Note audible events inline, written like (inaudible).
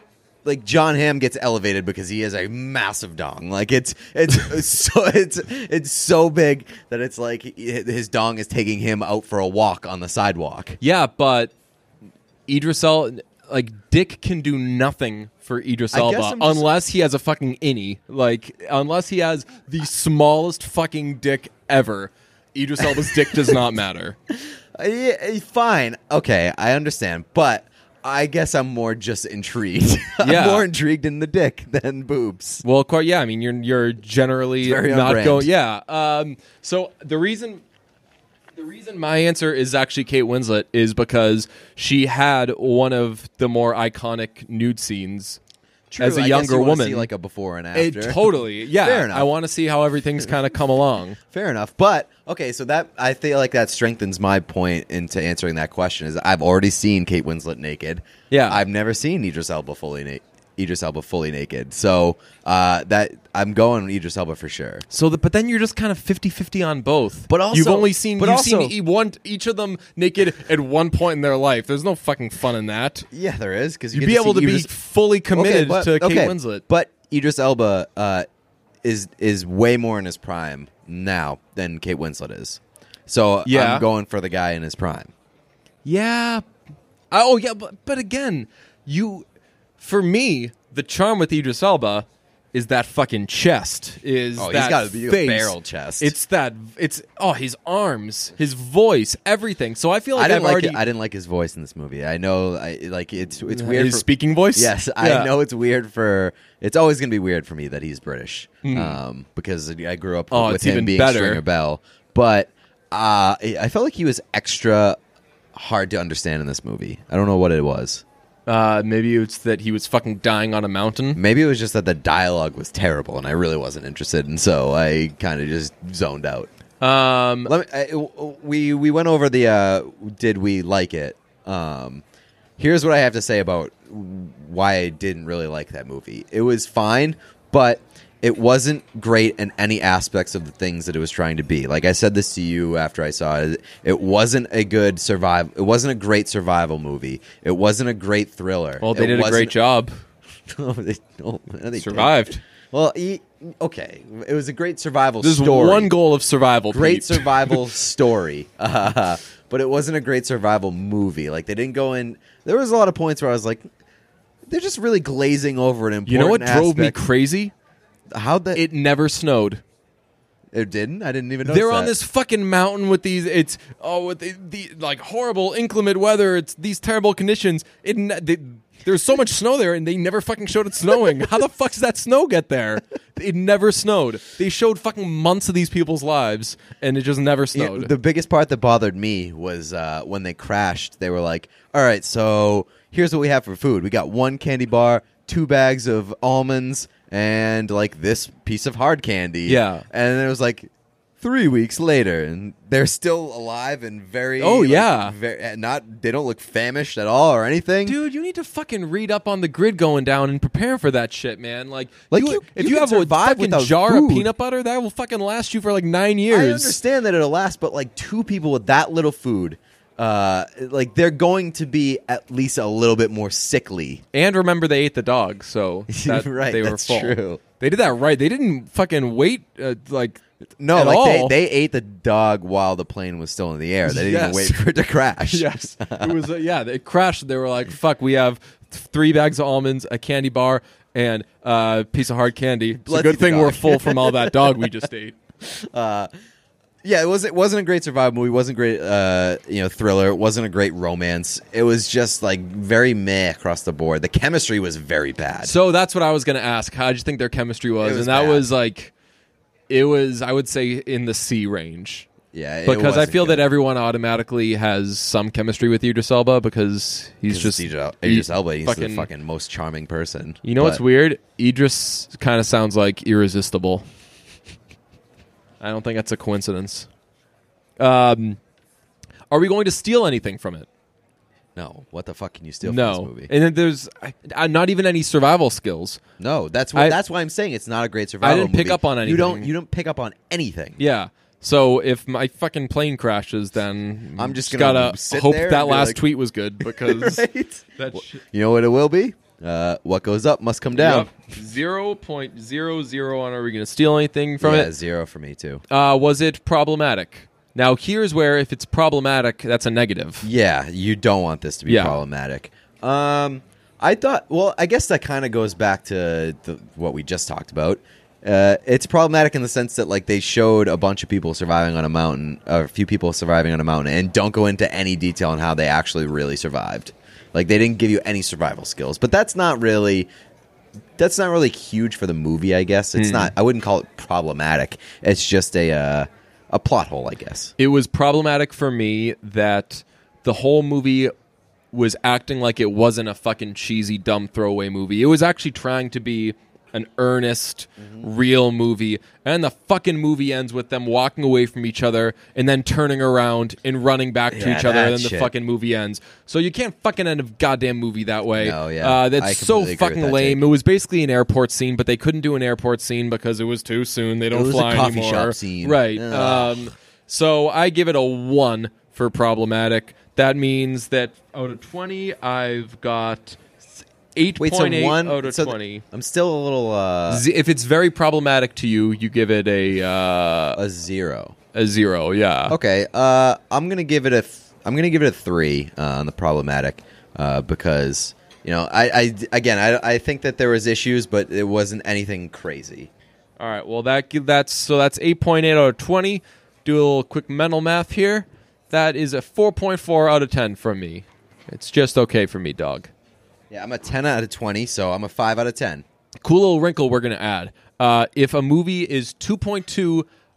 like Jon Hamm gets elevated because he has a massive dong. Like it's (laughs) it's so it's it's so big that it's like his dong is taking him out for a walk on the sidewalk. Yeah, but Idris Elba, like Dick can do nothing for Idris Elba unless he has a fucking innie. Like unless he has the smallest fucking dick ever. Idris Elba's dick does not matter. (laughs) Yeah, fine, okay, I understand, but I guess I'm more just intrigued. (laughs) Yeah. I'm more intrigued in the dick than boobs. Well, quite yeah. I mean, you're you're generally It's very on not going. Yeah. Um. So the reason. The reason my answer is actually Kate Winslet is because she had one of the more iconic nude scenes as a I younger you woman. see like a before and It after. totally, (laughs) yeah. Fair enough. I want to see how everything's kind of come along. (laughs) Fair enough. But okay, so that I feel like that strengthens my point into answering that question. Is I've already seen Kate Winslet naked. Yeah. I've never seen Idris Elba fully naked. Idris Elba fully naked. So uh, that I'm going Idris Elba for sure. So, the, but then you're just kind of 50-50 on both. But also- you've only seen but you've also- seen e- one each of them naked at one point in their life. There's no fucking fun in that. Yeah, there is because You'd be able to be fully committed but, to Kate okay, Winslet. But Idris Elba uh, is is way more in his prime now than Kate Winslet is. So Yeah. I'm going for the guy in his prime. Yeah. I- oh yeah, but but again, you for me, the charm with Idris Elba is that fucking chest. Is Oh, he's that got a face. barrel chest. It's that. It's oh, his arms, his voice, everything. So I feel like I didn't have like already it. I didn't like his voice in this movie. I know, I like it's it's weird. his for- speaking voice. Yes, Yeah. I know it's weird for. It's always going to be weird for me that he's British, Hmm. um, because I grew up Oh, with him being better. Stringer Bell. But uh, I felt like he was extra hard to understand in this movie. I don't know what it was. Uh, maybe it's that he was fucking dying on a mountain. Maybe it was just that the dialogue was terrible, and I really wasn't interested, and so I kind of just zoned out. Um, Let me. I, we we went over the. Uh, did we like it? Um, here's what I have to say about why I didn't really like that movie. It was fine, but it wasn't great in any aspects of the things that it was trying to be. Like I said this to you after I saw it, it wasn't a good survival. It wasn't a great survival movie. It wasn't a great thriller. Well, they It did a great job. (laughs) No, they, no, they. Survived. Well, e- okay, it was a great survival There's story. one goal of survival. great Pete. survival (laughs) story, uh, (laughs) but it wasn't a great survival movie. Like they didn't go in. There was a lot of points where I was like, they're just really glazing over an important. You know what drove me crazy? How that It never snowed. it didn't? I didn't even know. They're on this fucking mountain with these. It's oh, with the, the like horrible inclement weather. It's these terrible conditions. It ne- they, there's so much snow there, and they never fucking showed it snowing. (laughs) How the fuck does that snow get there? It never snowed. They showed fucking months of these people's lives, and it just never snowed. the biggest part that bothered me was uh, when they crashed. They were like, "All right, so here's what we have for food. We got one candy bar, two bags of almonds, and like this piece of hard candy." Yeah. and it was like three weeks later, and they're still alive and very. Oh, like, yeah. very, eh, not they don't look famished at all or anything. Dude, you need to fucking read up on the grid going down and prepare for that shit, man. Like, Like, you, you- if you you, have a fucking jar food. of peanut butter, that will fucking last you for like nine years. I understand that it'll last, but like two people with that little food. Uh, like they're going to be at least a little bit more sickly And remember, they ate the dog, so (laughs) that, Right, they were that's full. true. They did that right. They didn't fucking wait. Uh, like No, like all. they, they ate the dog while the plane was still in the air. They didn't even wait for it to crash. (laughs) yes, it was. Uh, yeah, it crashed. They were like, "Fuck, we have three bags of almonds, a candy bar, and a piece of hard candy. It's Let's good thing we're full from all that dog we (laughs) just ate." Yeah. It was it wasn't a great survival movie. It wasn't great uh you know thriller. It wasn't a great romance. It was just like very meh across the board. The chemistry was very bad. So that's what I was going to ask. How did you think their chemistry was? Was and that bad. was like, it was. I would say in the C range. yeah, it because I wasn't feel good. that everyone automatically has some chemistry with Idris Elba because he's just Idris Idris Elba. He's the fucking most charming person. You know what's weird? Idris kind of sounds like irresistible. I don't think that's a coincidence. Um, are we going to steal anything from it? No, what the fuck can you steal from this movie? and then there's uh, not even any survival skills. no, that's what I- that's why I'm saying it's not a great survival. I didn't pick movie. up on You don't anything. you don't pick up on anything. Yeah. So if my fucking plane crashes, then I'm just gonna gotta sit hope there that be last like- tweet was good (laughs) because Right? that shit. You know what it will be? Uh, what goes up must come down. Zero point zero zero on. Are we going to steal anything from yeah, it? zero for me too. Uh, was it problematic? Now here's where if it's problematic, that's a negative. Yeah, you don't want this to be Yeah. problematic. Um, I thought. Well, I guess that kind of goes back to the, what we just talked about. Uh, it's problematic in the sense that like they showed a bunch of people surviving on a mountain, or a few people surviving on a mountain, and don't go into any detail on how they actually really survived. Like they didn't give you any survival skills, but that's not really that's not really huge for the movie. I guess it's not. I wouldn't call it problematic. It's just a uh, a plot hole, I guess. It was problematic for me that the whole movie was acting like it wasn't a fucking cheesy, dumb throwaway movie. It was actually trying to be an earnest, real movie. And the fucking movie ends with them walking away from each other and then turning around and running back to Yeah, each other. And then the shit. fucking movie ends. So you can't fucking end a goddamn movie that way. No, yeah. Uh, that's so completely agree with fucking that, lame. Jake. It was basically an airport scene, but they couldn't do an airport scene because it was too soon. They don't was a fly coffee anymore. shop scene. Right. Um, so I give it a one for problematic. That means that out of twenty, I've got eight Wait, so point eight one out of so th- twenty. I'm still a little uh, Z- if it's very problematic to you, you give it a uh, a zero. a zero. Yeah. Okay, uh, I'm gonna give it a. Th- I'm gonna give it a three uh, on the problematic uh, because you know I, I again I, I think that there was issues, but it wasn't anything crazy. All right. Well, that that's so that's eight point eight out of twenty. Do a little quick mental math here. That is a four point four out of ten from me. It's just okay for me, dog. Yeah, I'm a ten out of twenty, so I'm a five out of ten. cool little wrinkle we're going to add. Uh, if a movie is 2.2